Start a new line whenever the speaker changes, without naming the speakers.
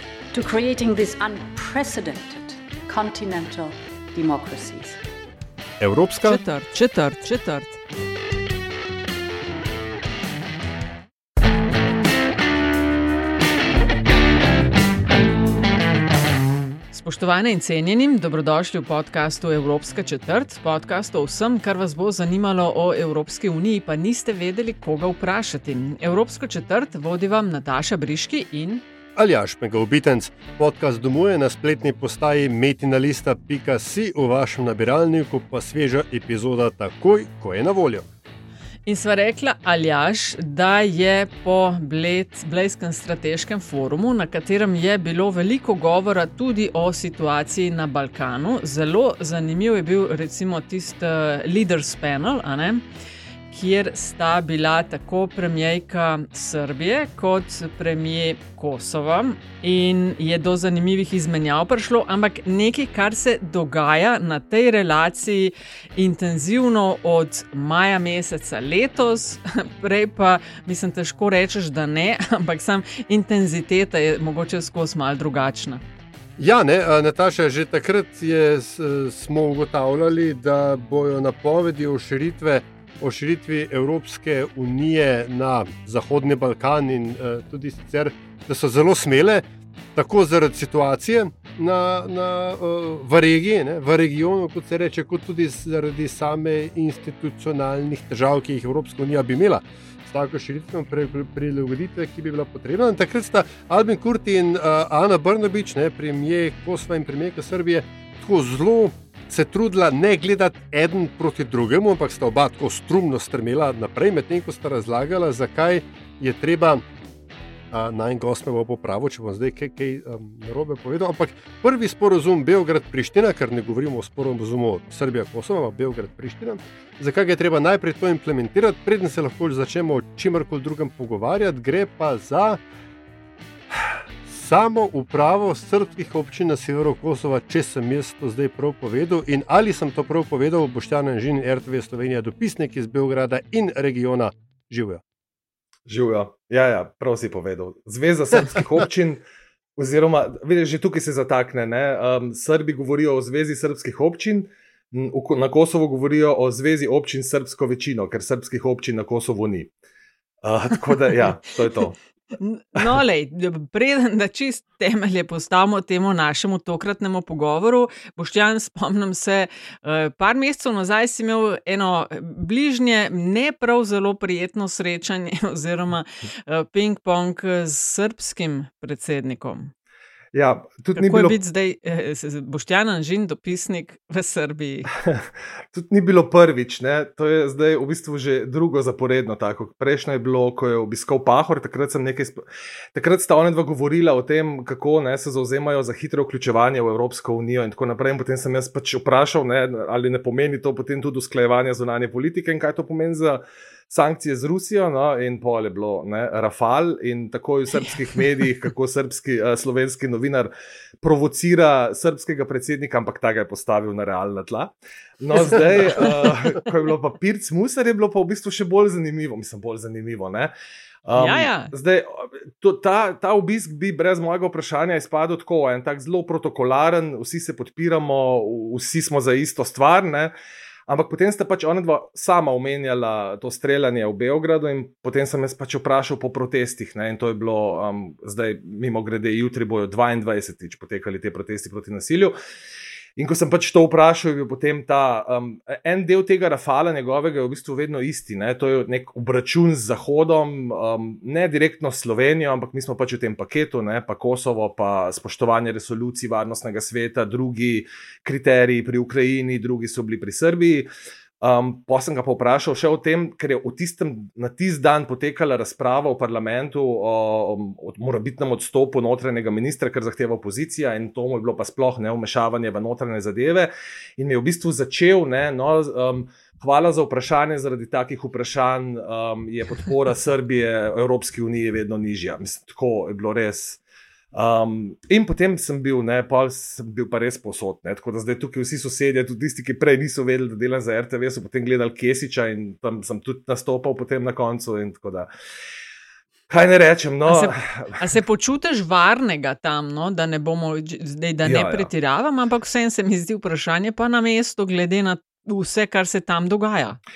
to creating these unprecedented continental democracies.
Європейська
четверть, четверть, четверть. Spoštovane in cenjenim, dobrodošli v podkastu Evropska četrt, podkast o vsem, kar vas bo zanimalo o Evropski uniji, pa niste vedeli, koga vprašati. Evropsko četrt vodi vam Nataša Briški in
Aljaš Megovitenc. Podcast domuje na spletni postaji metinalista.si v vašem nabiralniku, pa sveža epizoda takoj, ko je na voljo.
In sva rekla, Aljaš, da je po Blejskem strateškem forumu, na katerem je bilo veliko govora tudi o situaciji na Balkanu, zelo zanimiv je bil recimo tisti uh, Leaders Panel, kjer sta bila tako premijejka Srbije kot premijer Kosova. In je do zanimivih izmenjav prišlo, ampak nekaj, kar se dogaja na tej relaciji intenzivno od maja meseca letos, prej pa mislim, težko rečeš, da ne, ampak sam intenziteta je mogoče skozi mal drugačna.
Ja, ne, Nataša, že takrat je, smo ugotavljali, da bojo napovedi o širitve o širitvi Evropske unije na Zahodni Balkan in uh, tudi sicer, da so zelo smele, tako zaradi situacije na, na, uh, v regiji, ne, v regionu, kot se reče, kot tudi zaradi same institucionalnih težav, ki jih Evropska unija bi imela. Tako širitvijo prilagoditve, ki bi bila potrebna. In takrat sta Albin Kurti in uh, Ana Brnobič, premijer Kosova in premijer Srbije, tako zelo se trudila ne gledati en proti drugemu, ampak sta oba tako strumno strmela naprej, medtem ko sta razlagala, zakaj je treba. Naj gost me bo popravil, če bom zdaj kaj, kaj um, narobe povedal. Ampak prvi sporozum Beograd-Priština, ker ne govorimo o sporozumu Srbija-Kosovo, ampak Beograd-Priština, zakaj je treba najprej to implementirati, preden se lahko začnemo o čemkoli drugem pogovarjati, gre pa za samo upravo srpskih občin na severu Kosova, če sem jaz to zdaj prav povedal. In ali sem to prav povedal, Boštjan Žin, RTV Slovenija, dopisnik iz Beograda in regiona živijo.
Živijo, ja, ja, prav si povedal. Zveza srpskih občin. Oziroma, vidiš, že tukaj se zatakne. Um, Srbi govorijo o Zvezi srpskih občin, na Kosovo govorijo o Zvezi občin s srpsko večino, ker srpskih občin na Kosovo ni. Uh, tako da, ja, to je to.
No, lej, preden da čist temelje postavimo temu našemu tokratnemu pogovoru, Boštjan, spomnim se, eh, par mesecev nazaj si imel eno bližnje, ne prav zelo prijetno srečanje oziroma eh, ping-pong s srpskim predsednikom.
Ja, tudi
Kako
ni bilo
biti zdaj, eh, Boštjan Anžin, dopisnik v Srbiji.
tudi ni bilo prvič, ne? to je zdaj v bistvu že drugo zaporedno. Tako. Prejšnjo je bilo, ko je obiskal Pahor, takrat, nekaj, takrat sta ona dva govorila o tem, kako ne, se zauzemajo za hitro vključevanje v Evropsko unijo in tako naprej. In potem sem jaz pač vprašal, ne, ali ne pomeni to potem tudi usklajevanje zunanje politike in kaj to pomeni za sankcije z Rusijo, no, in pol je bilo ne, Rafal in tako v srpskih medijih, kako srpski, uh, slovenski novinar provocira srpskega predsednika, ampak ta ga je postavil na realna tla. No, zdaj, uh, ko je bilo pa Pirc Musar, je bilo pa v bistvu še bolj zanimivo, mislim, bolj zanimivo. Ne?
Um, ja, ja.
Zdaj, to, ta, ta obisk bi brez mojega vprašanja izpadel tako, en tak zelo protokolaren, vsi se podpiramo, vsi smo za isto stvar. Ne? Ampak potem sta pač ona dva sama omenjala to streljanje v Beogradu, in potem sem jaz pač vprašal po protestih. Ne, in to je bilo, um, zdaj, mimo grede, jutri bojo 22-tič potekali te protesti proti nasilju. In ko sem pač to vprašal, je bil potem ta um, en del tega Rafala, njegovega, v bistvu vedno isti. Ne? To je nek obračun z Zahodom, um, ne direktno s Slovenijo, ampak mi smo pač v tem paketu, ne? pa Kosovo, pa spoštovanje resolucij Varnostnega sveta, drugi kriteriji pri Ukrajini, drugi so bili pri Srbiji. Um, pa sem ga pa vprašal še o tem, ker je tistem, na tisti dan potekala razprava v parlamentu o, o morebitnem odstopu notranjega ministra, kar zahteva opozicija, in to mu je bilo pa sploh ne vmešavanje v notranje zadeve. In mi je v bistvu začel, ne, no, um, hvala za vprašanje, zaradi takih vprašanj um, je podpora Srbije Evropski uniji vedno nižja. Mislim, tako je bilo res. Um, in potem sem bil, ne, pol sem bil pa res posod. Ne, tako da zdaj tukaj vsi sosedje, tudi tisti, ki prej niso vedeli, da delam za RTV, so potem gledali Kesiča in tam sem tudi nastopal potem na koncu. Kaj ne rečem? No.
A, se, a se počutiš varnega tam, no? da ne bomo zdaj, da ne ja, ja. pretiravam, ampak vsem se mi zdi vprašanje pa na mestu, glede na vse, kar se tam dogaja.